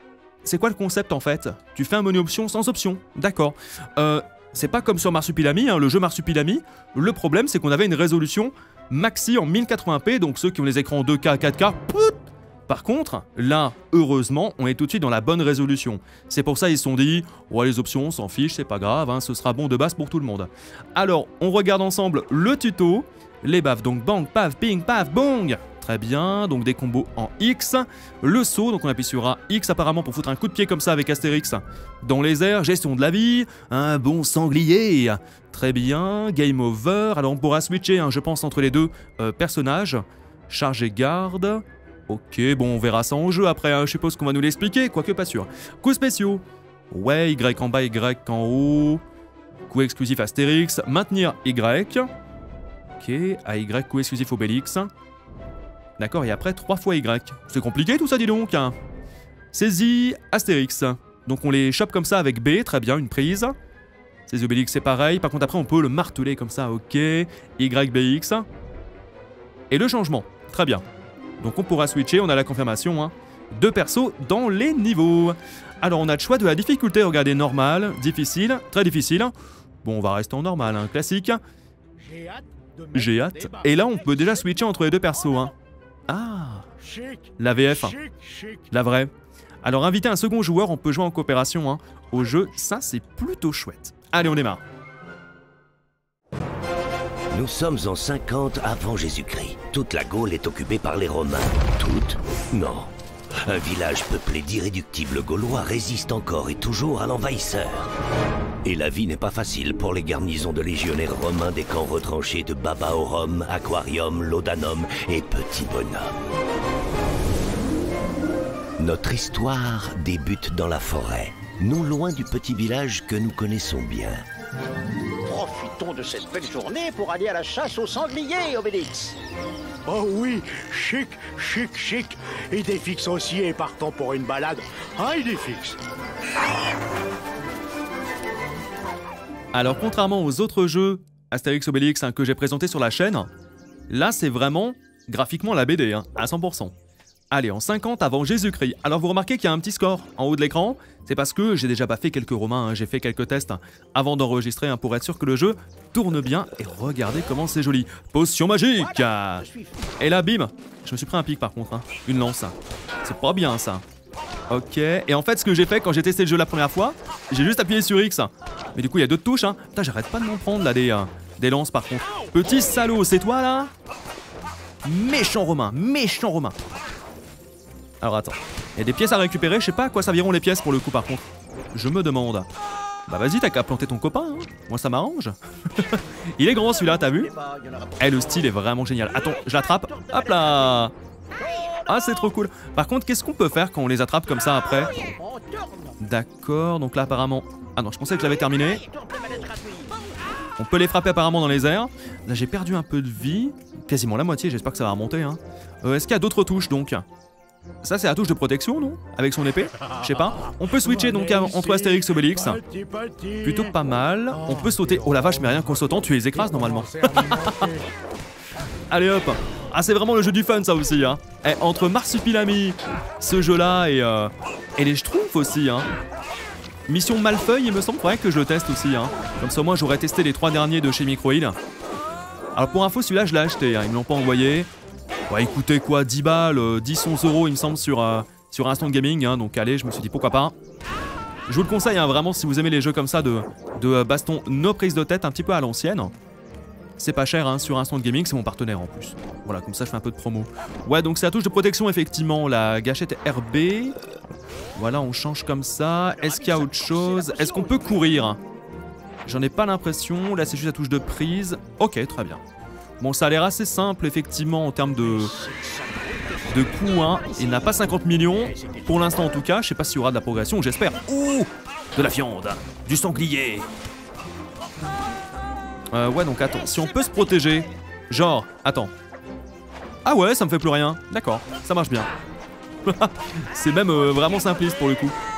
C'est quoi le concept en fait? Tu fais un menu option sans option. D'accord. Euh, c'est pas comme sur Marsupilami, hein, le jeu Marsupilami. Le problème, c'est qu'on avait une résolution maxi en 1080p, donc ceux qui ont les écrans 2K, 4K, pout par contre, là, heureusement, on est tout de suite dans la bonne résolution. C'est pour ça ils se sont dit, ouais les options, on s'en fiche, c'est pas grave, hein, ce sera bon de base pour tout le monde. Alors, on regarde ensemble le tuto, les baffes, donc bang, paf, ping, paf, bong Très bien, donc des combos en X. Le saut, donc on appuie sur A, X apparemment pour foutre un coup de pied comme ça avec Astérix. Dans les airs, gestion de la vie, un bon sanglier. Très bien, game over. Alors on pourra switcher, hein, je pense, entre les deux euh, personnages. Charge et garde. Ok, bon, on verra ça en jeu après, hein, je suppose qu'on va nous l'expliquer, quoique pas sûr. Coups spéciaux. Ouais, Y en bas, Y en haut. Coup exclusif Astérix. Maintenir Y. Ok, AY, coup exclusif Obélix. D'accord, et après 3 fois Y. C'est compliqué tout ça, dis donc. hein. Saisie Astérix. Donc on les chope comme ça avec B, très bien, une prise. Ces Obélix, c'est pareil. Par contre, après, on peut le marteler comme ça, ok. YBX. Et le changement, très bien. Donc on pourra switcher, on a la confirmation. Hein. Deux persos dans les niveaux. Alors on a le choix de la difficulté, regardez, normal, difficile, très difficile. Bon, on va rester en normal, hein, classique. J'ai hâte. Et là, on peut déjà switcher entre les deux persos. Hein. Ah, la VF, la vraie. Alors inviter un second joueur, on peut jouer en coopération hein, au jeu, ça c'est plutôt chouette. Allez, on démarre. Nous sommes en 50 avant Jésus-Christ. Toute la Gaule est occupée par les Romains. Toute Non. Un village peuplé d'irréductibles Gaulois résiste encore et toujours à l'envahisseur. Et la vie n'est pas facile pour les garnisons de légionnaires romains des camps retranchés de Babaorum, Aquarium, Laudanum et Petit Bonhomme. Notre histoire débute dans la forêt, non loin du petit village que nous connaissons bien. Profitons de cette belle journée pour aller à la chasse aux sangliers, Obélix. Oh oui, chic, chic, chic. Idéfix aussi et partons pour une balade. Hein, Idéfix Alors contrairement aux autres jeux Astérix Obélix hein, que j'ai présentés sur la chaîne, là c'est vraiment graphiquement la BD, hein, à 100%. Allez, en 50 avant Jésus-Christ. Alors vous remarquez qu'il y a un petit score en haut de l'écran, c'est parce que j'ai déjà pas fait quelques romains, hein, j'ai fait quelques tests avant d'enregistrer pour être sûr que le jeu tourne bien et regardez comment c'est joli. Potion magique Et là, bim Je me suis pris un pic par contre, une lance. C'est pas bien ça. Ok, et en fait ce que j'ai fait quand j'ai testé le jeu la première fois, j'ai juste appuyé sur X. Mais du coup il y a d'autres touches, hein. Putain, j'arrête pas de m'en prendre là des, euh, des lances par contre. Petit salaud, c'est toi là? Méchant romain, méchant romain. Alors attends, il y a des pièces à récupérer, je sais pas à quoi serviront les pièces pour le coup par contre. Je me demande. Bah vas-y, t'as qu'à planter ton copain, hein. moi ça m'arrange. il est grand celui-là, t'as vu? Eh, le style est vraiment génial. Attends, je l'attrape. Hop là Ah, c'est trop cool. Par contre, qu'est-ce qu'on peut faire quand on les attrape comme ça après D'accord, donc là apparemment... Ah non, je pensais que j'avais terminé. On peut les frapper apparemment dans les airs. Là, j'ai perdu un peu de vie. Quasiment la moitié, j'espère que ça va remonter. Hein. Euh, Est-ce qu'il y a d'autres touches donc? Ça, c'est la touche de protection, non? Avec son épée? Je sais pas. On peut switcher donc entre Astérix et Obélix. Plutôt pas mal. On peut sauter. Oh la vache, mais rien qu'en sautant, tu les écrases normalement. Allez hop. Ah c'est vraiment le jeu du fun ça aussi hein. Eh, Entre Marsupilami, ce jeu là et, euh, et les Schtroumpfs aussi hein. Mission Malfeuille il me semble faudrait que je le teste aussi hein. Comme ça moi j'aurais testé les trois derniers de chez Microïd Alors pour info celui-là je l'ai acheté hein, ils me l'ont pas envoyé. Ouais écoutez quoi 10 balles, euh, 10 11 euros il me semble sur, euh, sur Instant Gaming hein, Donc allez je me suis dit pourquoi pas. Je vous le conseille hein, vraiment si vous aimez les jeux comme ça de, de euh, baston no prise de tête un petit peu à l'ancienne c'est pas cher hein, sur Instant Gaming, c'est mon partenaire en plus. Voilà, comme ça je fais un peu de promo. Ouais, donc c'est la touche de protection effectivement, la gâchette RB. Voilà, on change comme ça. Est-ce qu'il y a autre chose? Est-ce qu'on peut courir? J'en ai pas l'impression. Là, c'est juste la touche de prise. Ok, très bien. Bon, ça a l'air assez simple effectivement en termes de de coût. Hein. Il n'a pas 50 millions pour l'instant en tout cas. Je sais pas s'il y aura de la progression. J'espère. Ouh De la viande. Du sanglier. Euh, ouais, donc attends. Si on peut se protéger. Genre, attends. Ah ouais, ça me fait plus rien. D'accord, ça marche bien. C'est même euh, vraiment simpliste pour le coup.